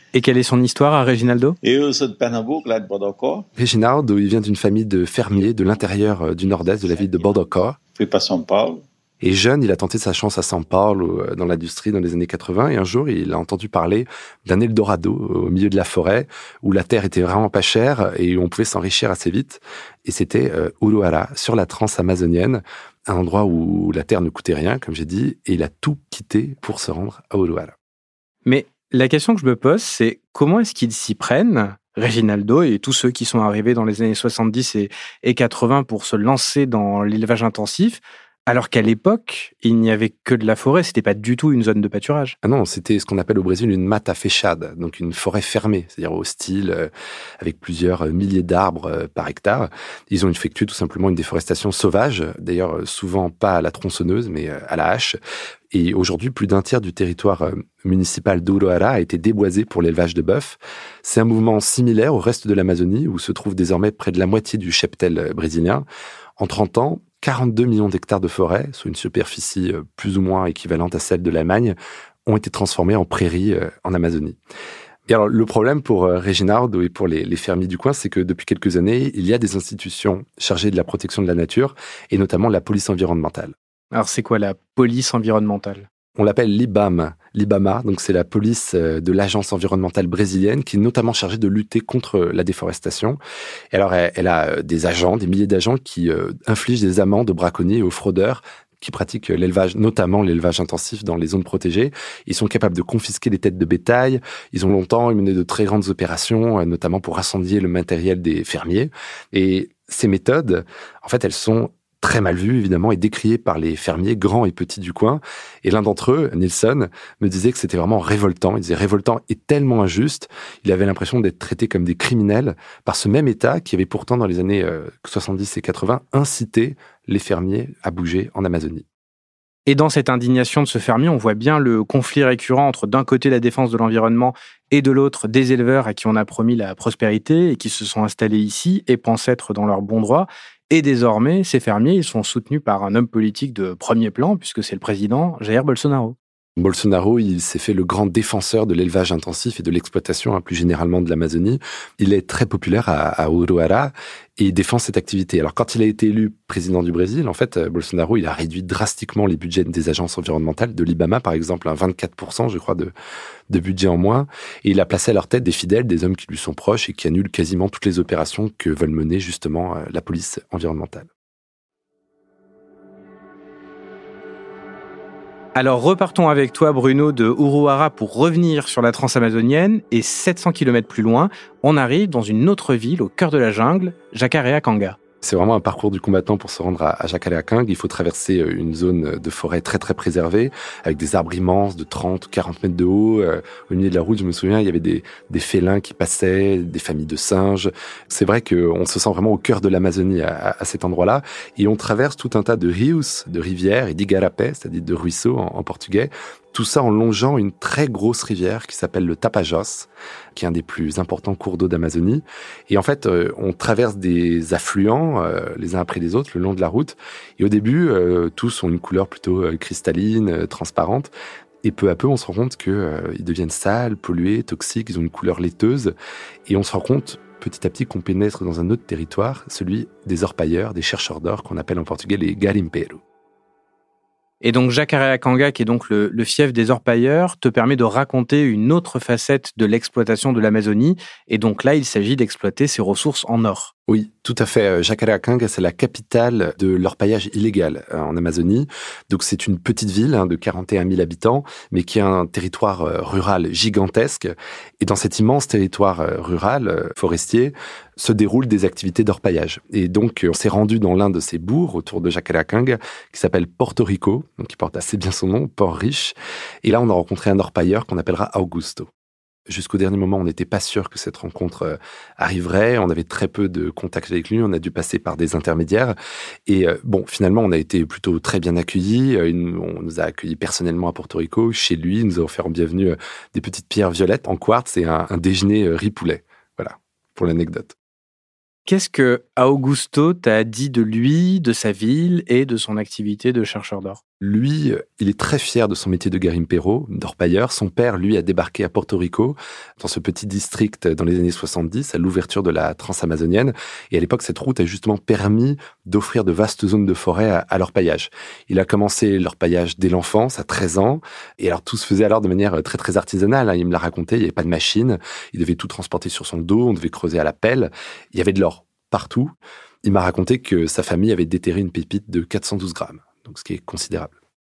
Et quelle est son histoire à Reginaldo? Eu sou de Pernambuco, là de Bodocó. Reginaldo, il vient d'une famille de fermiers de l'intérieur euh, du nord-est de la ville de Bodocó. Fui para São Paulo. Et jeune, il a tenté sa chance à São Paulo, euh, dans l'industrie, dans les années 80. Et un jour, il a entendu parler d'un Eldorado au milieu de la forêt, où la terre était vraiment pas chère et où on pouvait s'enrichir assez vite. Et c'était euh, sur la transamazonienne, un endroit où la terre ne coûtait rien, comme j'ai dit, et il a tout quitté pour se rendre à Uruara. Mais la question que je me pose, c'est comment est-ce qu'ils s'y prennent Reginaldo et tous ceux qui sont arrivés dans les années 70 et, et 80 pour se lancer dans l'élevage intensif, alors qu'à l'époque, il n'y avait que de la forêt, c'était pas du tout une zone de pâturage. Ah non, c'était ce qu'on appelle au Brésil une mata fechada, donc une forêt fermée, c'est-à-dire hostile, euh, avec plusieurs euh, milliers d'arbres euh, par hectare. Ils ont effectué tout simplement une déforestation sauvage, d'ailleurs souvent pas à la tronçonneuse, mais à la hache. Et aujourd'hui, plus d'un tiers du territoire municipal d'Uruara a été déboisé pour l'élevage de bœuf. C'est un mouvement similaire au reste de l'Amazonie, où se trouve désormais près de la moitié du cheptel brésilien. En 30 ans, 42 millions d'hectares de forêt, sur une superficie euh, plus ou moins équivalente à celle de l'Allemagne, ont été transformés en prairies euh, en Amazonie. Alors, le problème pour euh, Reginaldo et pour les, les fermiers du coin, c'est que depuis quelques années, il y a des institutions chargées de la protection de la nature, et notamment la police environnementale. Alors, c'est quoi la police environnementale? On l'appelle l'IBAM, l'IBAMA, donc c'est la police euh, de l'agence environnementale brésilienne qui est notamment chargée de lutter contre la déforestation. Et alors elle, a euh, des agents, des milliers d'agents qui euh, infligent des amendes aux braconniers et aux fraudeurs qui pratiquent l'élevage, notamment l'élevage intensif dans les zones protégées. Ils sont capables de confisquer les têtes de bétail. Ils ont longtemps mené de très grandes opérations, notamment pour incendier le matériel des fermiers. Et ces méthodes, en fait, elles sont très mal vu, évidemment, et décrié par les fermiers grands et petits du coin. Et l'un d'entre eux, Nilsson, me disait que c'était vraiment révoltant. Il disait révoltant et tellement injuste. Il avait l'impression d'être traité comme des criminels par ce même État qui avait pourtant, dans les années 70 euh, et 80, incité les fermiers à bouger en Amazonie. Et dans cette indignation de ce fermier, on voit bien le conflit récurrent entre d'un côté la défense de l'environnement et de l'autre des éleveurs à qui on a promis la prospérité et qui se sont installés ici et pensent être dans leur bon droit. Et désormais, ces fermiers, ils sont soutenus par un homme politique de premier plan, puisque c'est le président Jair Bolsonaro. Bolsonaro, il s'est fait le grand défenseur de l'élevage intensif et de l'exploitation, hein, plus généralement de l'Amazonie. Il est très populaire à, à Uruara et défend cette activité. Alors, quand il a été élu président du Brésil, en fait, euh, Bolsonaro, il a réduit drastiquement les budgets des agences environnementales, de l'IBAMA, par exemple, un 24%, je crois, de, de budget en moins. Et il a placé à leur tête des fidèles, des hommes qui lui sont proches et qui annulent quasiment toutes les opérations que veulent mener, justement, euh, la police environnementale. Alors repartons avec toi Bruno de Uruara pour revenir sur la transamazonienne et 700 km plus loin, on arrive dans une autre ville au cœur de la jungle, Jacareacanga. C'est vraiment un parcours du combattant pour se rendre à, à. Il faut traverser euh, une zone de forêt très très préservée, avec des arbres immenses de 30, 40 mètres de haut. Euh, au milieu de la route, je me souviens, il y avait des, des félins qui passaient, des familles de singes. C'est vrai qu'on se sent vraiment au cœur de l'Amazonie à, cet endroit-là. Et on traverse tout un tas de rios, de rivières, et d'igarapés, c'est-à-dire de ruisseaux en portugais, tout ça en longeant une très grosse rivière qui s'appelle le Tapajos, qui est un des plus importants cours d'eau d'Amazonie. Et en fait, euh, on traverse des affluents euh, les uns après les autres le long de la route. Et au début, euh, tous ont une couleur plutôt cristalline, transparente. Et peu à peu, on se rend compte qu'ils deviennent sales, pollués, toxiques, ils ont une couleur laiteuse. Et on se rend compte petit à petit qu'on pénètre dans un autre territoire, celui des orpailleurs, des chercheurs d'or, qu'on appelle en portugais les garimpeiros. Et donc Jacareacanga, qui est donc le, le, fief des orpailleurs, te permet de raconter une autre facette de l'exploitation de l'Amazonie. Et donc là, il s'agit d'exploiter ses ressources en or. Oui, tout à fait. Jacareacanga, c'est la capitale de l'orpaillage illégal euh, en Amazonie. Donc c'est une petite ville hein, de 41 000 habitants, mais qui a un territoire euh, rural gigantesque. Et dans cet immense territoire euh, rural forestier se déroulent des activités d'orpaillage. Et donc on s'est rendu dans l'un de ces bourgs autour de Jacareacanga qui s'appelle Porto Rico, donc qui porte assez bien son nom, Port Riche. Et là on a rencontré un orpailleur qu'on appellera Augusto. Jusqu'au dernier moment, on n'était pas sûr que cette rencontre euh, arriverait. On avait très peu de contact avec lui. On a dû passer par des intermédiaires. Et euh, bon, finalement, on a été plutôt très bien accueillis. Euh, on nous a accueillis personnellement à Porto Rico, chez lui. Nous a offert en bienvenue des petites pierres violettes en quartz et un, un déjeuner riz poulet. Voilà, pour l'anecdote. Qu'est-ce que Augusto t'a dit de lui, de sa ville et de son activité de chercheur d'or? Lui, il est très fier de son métier de garimpero, d'orpailleur. Son père, lui, a débarqué à Porto Rico, dans ce petit district dans les années 70, à l'ouverture de la transamazonienne. Et à l'époque, cette route a justement permis d'offrir de vastes zones de forêt à, à l'orpaillage. Il a commencé l'orpaillage dès l'enfance, à 13 ans. Et alors, tout se faisait alors de manière très, très artisanale. Hein. Il me l'a raconté, il n'y avait pas de machine. Il devait tout transporter sur son dos, on devait creuser à la pelle. Il y avait de l'or partout. Il m'a raconté que sa famille avait déterré une pépite de 412 grammes ce qui est considérable.